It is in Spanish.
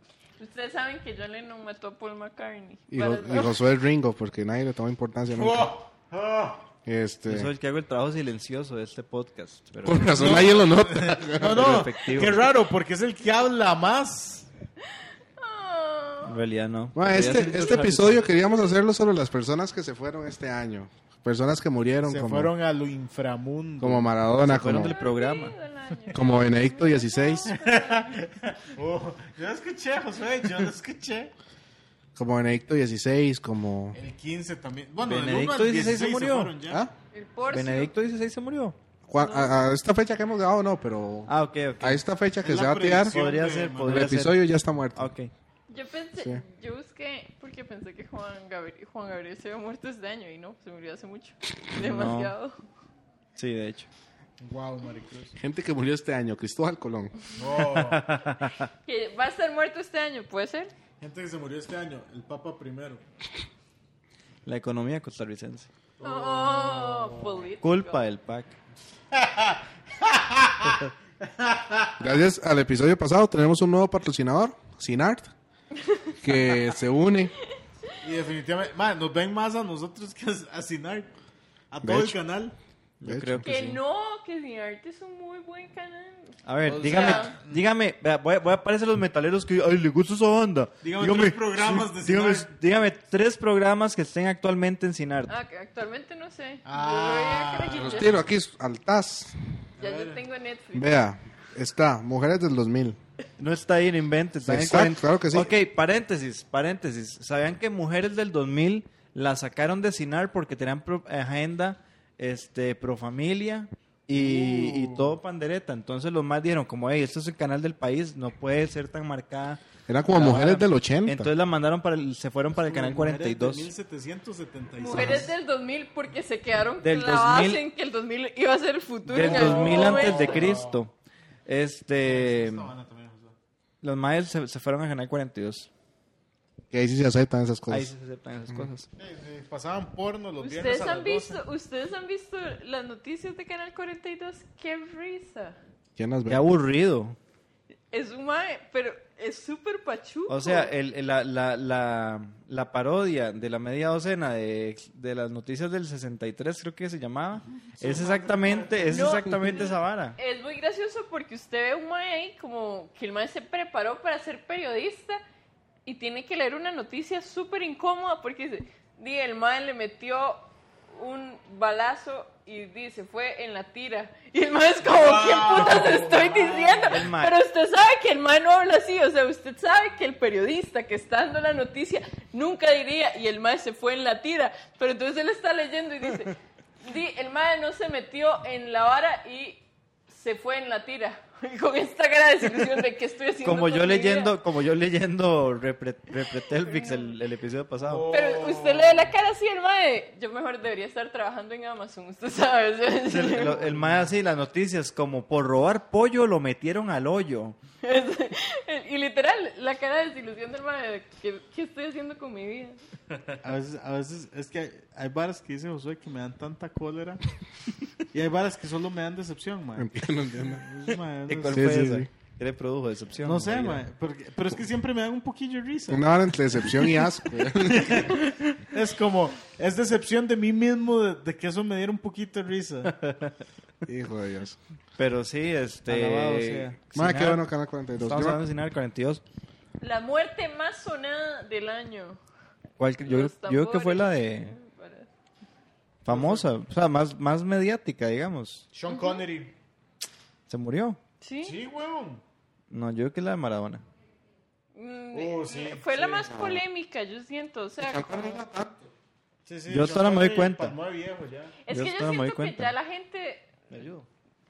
Ustedes saben que John Lennon mató a Paul McCartney. Y, Para- Jo- y Josué es Ringo, porque nadie le toma importancia nunca. ¡Oh! ¡Oh! Este, Yo soy el que hago el trabajo silencioso de este podcast. Pero Por razón nadie lo nota. No, no, efectivo. qué raro, porque es el que habla más. Ah, en realidad no. Ma, Quería este, hacer un este descanso. episodio queríamos hacerlo sobre las personas que se fueron este año. Personas que murieron Se como, fueron a lo inframundo. como Maradona, Fueron como, del programa. del año. como Benedicto XVI. Oh, yo lo escuché, José, yo lo escuché. Como Benedicto XVI, como... El 15 también. Bueno, Benedicto del 1 al 16 16 se se murió. fueron ya. ¿Ah? El Porcio. Benedicto XVI se murió. Cua- A, a esta fecha que hemos grabado, no, pero... Ah, ok, ok. A esta fecha que Es se la va a tirar, predicción Podría de ser, Manuel. el podría ser. episodio ya está muerto. Ah, Ok. Yo pensé, Sí. yo busqué, porque pensé que Juan Gabriel, Juan Gabriel se había muerto este año y no, se murió hace mucho. Demasiado. Sí, de hecho. Wow, Maricruz. Gente que murió este año, Cristóbal Colón. No. Que va a estar muerto este año, ¿puede ser? Gente que se murió este año, el Papa primero. La economía costarricense. Oh, político. Culpa del PAC. Gracias al episodio pasado tenemos un nuevo patrocinador, Sinart, que se une. Y definitivamente, ma, nos ven más a nosotros que a, a Sinar, a De todo el hecho. canal. Yo De creo hecho. que Que sí. no, que Sin Arte es un muy buen canal. A ver, O dígame, sea- dígame, vea, voy, a- voy a aparecer los metaleros que, ay, le gusta esa banda. Dígame tres programas de dígame, Sinar. dígame tres programas que estén actualmente en Sinart. Ah, que actualmente no sé. Ah, Yo Los ya- tiro aquí al TAS. Ya yo tengo Netflix. Vea, está, Mujeres del 2000. No está ahí, no inventes. está en Exacto, cuarenta- claro que sí. Ok, paréntesis, paréntesis. ¿Sabían que Mujeres del 2000 la sacaron de Sinar porque tenían pro- agenda este, pro familia y, Uh. y todo pandereta? Entonces los más dijeron, como, hey, esto es el canal del país, no puede ser tan marcada. Era como la Mujeres vara". del 80. Entonces la mandaron para el- se fueron para el canal Mujeres de 42. 1776. Mujeres del 2000 porque se quedaron Del clavadas 2000 en que el 2000 iba a ser el futuro. Del en algún 2000 antes de momento. Cristo. Este, Esta vara también, o sea. los mayas se, se fueron al canal 42. Que ahí sí se aceptan esas cosas. Ahí se aceptan esas cosas. Sí, sí, Pasaban porno los viernes ¿Ustedes a las han, 12. visto, Ustedes han visto las noticias de Canal 42. ¡Qué risa! ¿Quién las ve? Qué aburrido. Es un mae, pero es súper pachuco. O sea, el- el- la, la- la- la parodia de la media docena de, de las noticias del 63, creo que se llamaba, es exactamente, es No. exactamente esa vara. Es muy gracioso porque usted ve un mae ahí como que el mae se preparó para ser periodista y tiene que leer una noticia súper incómoda porque dice, "Di, el mae le metió un balazo y dice, fue en la tira. Y el mae es como, ¿qué putas estoy diciendo? El mae- Pero usted sabe que el mae no habla así, o sea, usted sabe que el periodista que está dando la noticia nunca diría, y el mae se fue en la tira. Pero entonces él está leyendo y dice, "Di, el mae no se metió en la vara y se fue en la tira. Y con esta cara de desilusión de que estoy haciendo. Como con yo mi vida? leyendo, como yo leyendo Repre- Repretelpix el, el episodio pasado. Pero usted le ve la cara así al mae. Yo mejor debería estar trabajando en Amazon, usted sabe. Es El, el, el mae así, las noticias, como por robar pollo lo metieron al hoyo. y literal, la cara de desilusión del mae. de ¿Qué, ¿Qué estoy haciendo con mi vida? A veces, a veces es que hay, hay varas que dice Josué que me dan tanta cólera y hay varas que solo me dan decepción, man. Entiendo, entiendo. ¿Y cuál Sí, fue sí, esa? sí. ¿Qué le produjo decepción? No sé, Oiga. man, porque- pero es que siempre me dan un poquillo de risa. Una hora entre decepción y asco. Es como, es decepción de mí mismo de, de que eso me diera un poquito de risa. Hijo de Dios. Pero sí, este... Alabado sea. Más Sinar- que bueno, Canal 42. Estamos Yo- hablando de Sinar 42. La muerte más sonada del año. ¿Cuál que- yo, Los yo creo que fue la tambores. de famosa, o sea, más, más mediática, digamos. Sean Connery. Se murió. Sí. Sí, huevón. No, yo creo que la de Maradona. Mm, Oh, sí, fue la sí, más no. polémica, yo siento. O sea, Sí, sí, Yo Sean hasta ahora me doy Connery cuenta. palmó de viejo ya. es Yo que hasta yo me doy siento que cuenta. ya la gente Me ayudo.